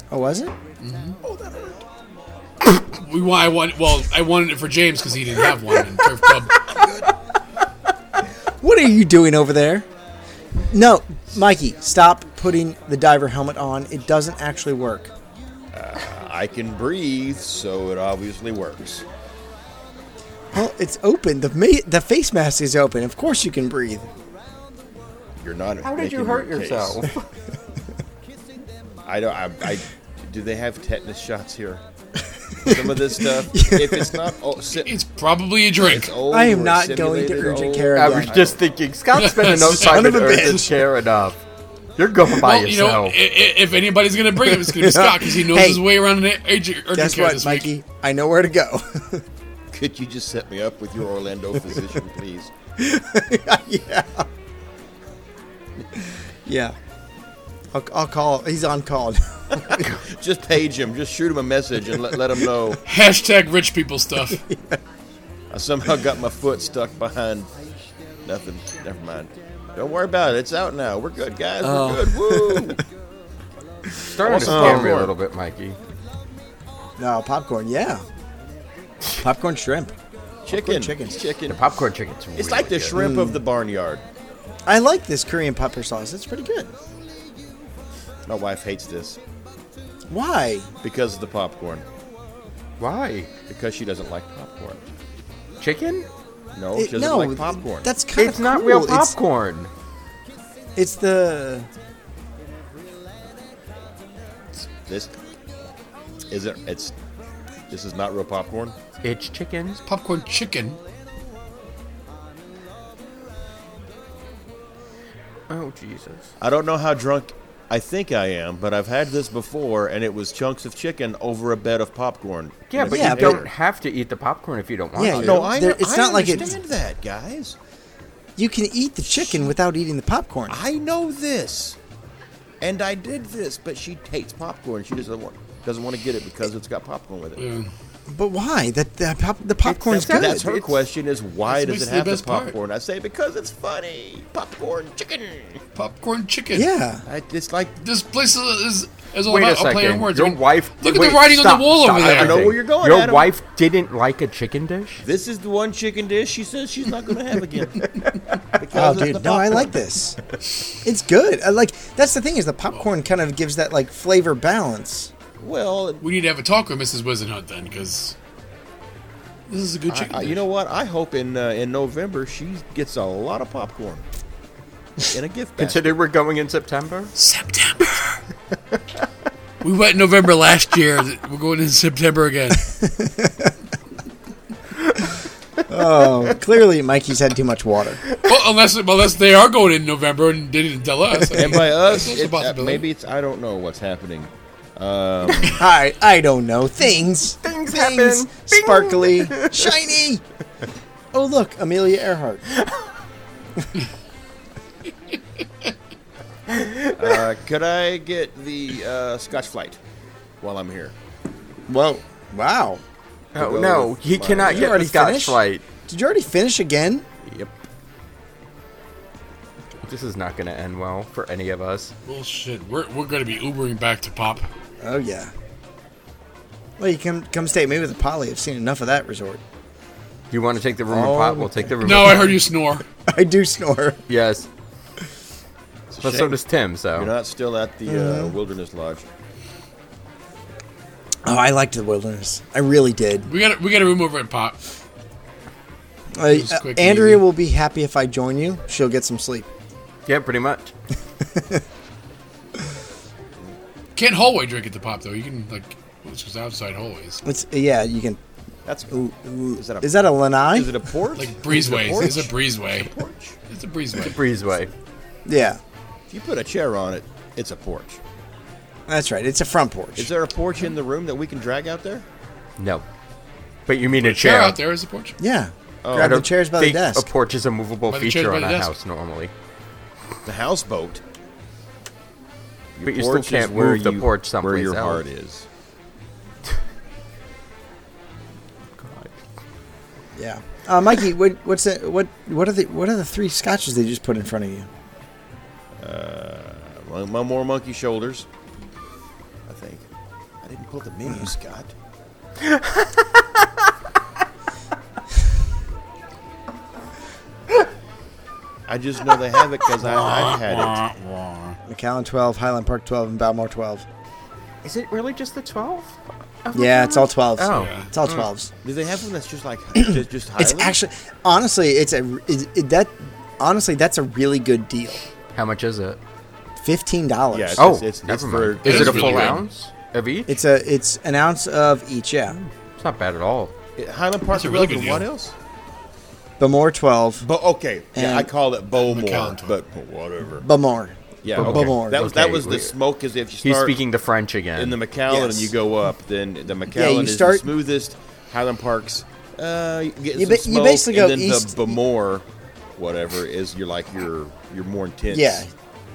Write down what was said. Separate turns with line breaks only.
Oh, was it?
We wa- I want. Well, I wanted it for James because he didn't have one in Turf Club.
What are you doing over there? No, Mikey, stop putting the diver helmet on. It doesn't actually work.
I can breathe, so it obviously works.
Well, it's open. The ma- the face mask is open. Of course you can breathe.
You're not.
How did
making
you hurt
your case.
yourself?
I don't. I, I. Do they have tetanus shots here? Some of this stuff. If it's not, oh, si-
It's probably a drink.
it's old.
I am
or
not going to
simulated
urgent
old-
care
I was
again.
just thinking, Scott's spending no
Son
time in
of a
Earth and
bitch.
Chair enough. You're going by
Well, you know, i-
yourself.
i- if anybody's gonna bring him, it's gonna be Scott because he knows
Hey.
his way around an agent.
Guess what,
this
Mikey?
Week.
I know where to go.
Could you just set me up with your Orlando physician, please?
yeah. yeah. I'll, I'll call. He's on call.
Just page him. Just shoot him a message and let, let him know.
Hashtag rich people stuff.
I somehow got my foot stuck behind nothing. Never mind. Don't worry about it. It's out now. We're good, guys.
Oh.
We're good. Woo!
Starting to
Oh,
scare me a
Lord.
little bit, Mikey.
no, popcorn. Yeah. Popcorn shrimp.
chicken.
chicken.
The
Chicken.
popcorn chicken's
It's like the shrimp
Mm.
of the barnyard.
I like this Korean pepper sauce. It's pretty good.
My wife hates this
Why?
because of the popcorn.
Why?
Because she doesn't like popcorn.
Chicken?
No,
It-
she doesn't Oh, like popcorn.
That's kind of
It's not real popcorn.
It's, it's the
this is it. It's this is not real popcorn.
It's, chicken.
Popcorn chicken.
Oh Jesus!
I don't know how drunk I think I am, but I've had this before, and it was chunks of chicken over a bed of popcorn.
Yeah,
And
but
Yeah,
you
but-
don't have to eat the popcorn if you don't want
Yeah,
to.
No, I,
There-
it's
it's
I
not
not
like it-
understand that, guys.
you can eat the chicken without eating the popcorn.
I know this, and I did this, but she hates popcorn. She doesn't want doesn't want to get it because it's got popcorn with it.
Yeah.
But why? That the, pop, the popcorn's
that's-
good.
That's her
It's-
question: Is why
that's
does it
basically
have
the
the
best part.
popcorn? I say because it's funny. Popcorn chicken.
Popcorn chicken.
yeah.
I, it's like
This place is is all
Wait a
about a, play on
second.
words. I
Your
mean,
wife.
Look at
wait,
the writing
stop,
on the wall
stop,
over there.
I know where you're going,
Your
Adam.
wife didn't like a chicken dish.
this is the one chicken dish she says she's not going to have again.
Oh,
Because of the
dude, no, I
popcorn.
like this. It's good. I like that's the thing is the popcorn kind of gives that like flavor balance.
Well,
We need to have a talk with Mrs. Wizenhunt then, because This is a good chicken.
I, I, you
dish.
know what? I hope in uh, in November she gets a lot of popcorn in a gift bag.
Consider we're going in September.
September. we went in November last year. We're going in September again.
Oh, clearly Mikey's had too much water.
Well, unless unless they are going in November and they didn't tell us. I
and
mean,
by us,
that's also a
it, uh,
possibility.
maybe it's I don't know what's happening.
I I don't know things.
Things happen. Bing.
Sparkly, shiny. Oh look, Amelia Earhart.
Uh, could I get the uh, Scotch flight while I'm here?
Whoa! Wow.
Oh
go
no,
with
he
my-
cannot
You
get the
already
Scotch
finished?
Light.
Did you already finish again?
Yep. This is not going to end well for any of us.
bullshit. We're we're gonna be Ubering back to Pop.
Oh yeah. Well, you can come stay with me with a Polly. I've seen enough of that resort.
You want to take the room and pot? We'll take the room.
No,
and
I
pot.
heard you snore.
I do snore.
Yes, but so
Shame
does Tim. So
You're not still at the uh,
Mm-hmm.
Wilderness Lodge.
Oh, I liked the wilderness. I really did.
We got a- we got a room over at Pop.
Uh,
was
uh,
quick and
Andrea
easy.
will be happy if I join you. She'll get some sleep.
yeah, pretty much.
Can't hallway drink at the Pop though. You can like it's just outside hallways.
It's uh, yeah. You can.
That's
Ooh, ooh.
Is that a-
is that a lanai?
Is it a porch?
Like
Is it
breezeways.
porch?
It's a breezeway.
porch.
It's a breezeway.
Breezeway.
yeah.
If you put a chair on it, it's a porch.
That's right. It's a front porch.
Is there a porch in the room that we can drag out there?
No, but you mean a
Chair
chair?
out there is a porch.
yeah.
Oh,
I
Grab the
don't
chairs by the
think
desk.
A porch is a movable
By the chairs
feature on
by the
a
desk.
house normally,
The houseboat. Your
But you still
porch is
can't
where
move the
you-
porch
Where
someplace
your
else.
heart is.
Yeah, uh, Mikey, what, what's that? What what are the what are the three scotches they just put in front of you?
Mo- mo- more monkey shoulders. I think. I didn't pull the menu, Scott. I just know they have it because I've had it.
McAllen twelve, Highland Park twelve, and Balmore twelve.
Is it really just the twelve?
yeah, it's all twelves.
Oh.
it's all twelves.
Do they have one that's just Mm. like just, just
It's
Highland?
actually honestly, it's a it, it, that honestly that's a really good deal.
How much is it?
Fifteen dollars.
yeah. It's,
Oh,
it's, it's, it's
never
for
mind. Is
it's
it a
really
full
good.
ounce of each?
it's a it's an ounce of each. Yeah,
It's not bad at all.
it- Highland Park.
It's a
and
really
Rutland,
good
What
deal.
else?
Balmore twelve,
But okay, yeah, I
And-
call it Bowmore,
McAllen.
but whatever.
Balmore.
Yeah,
Bo-
okay.
Bowmore.
That was that
Okay,
was the
we-
smoke. Is if you start
He's speaking the French again.
in the McAllen
Yes.
and you go up, then the McAllen
you
is the
start-
smoothest. Highland Parks, uh, you get
You
some
ba- you
smoke,
basically
and
go
then
east-
the Bemore, whatever is you're like you're you're more intense.
Yeah,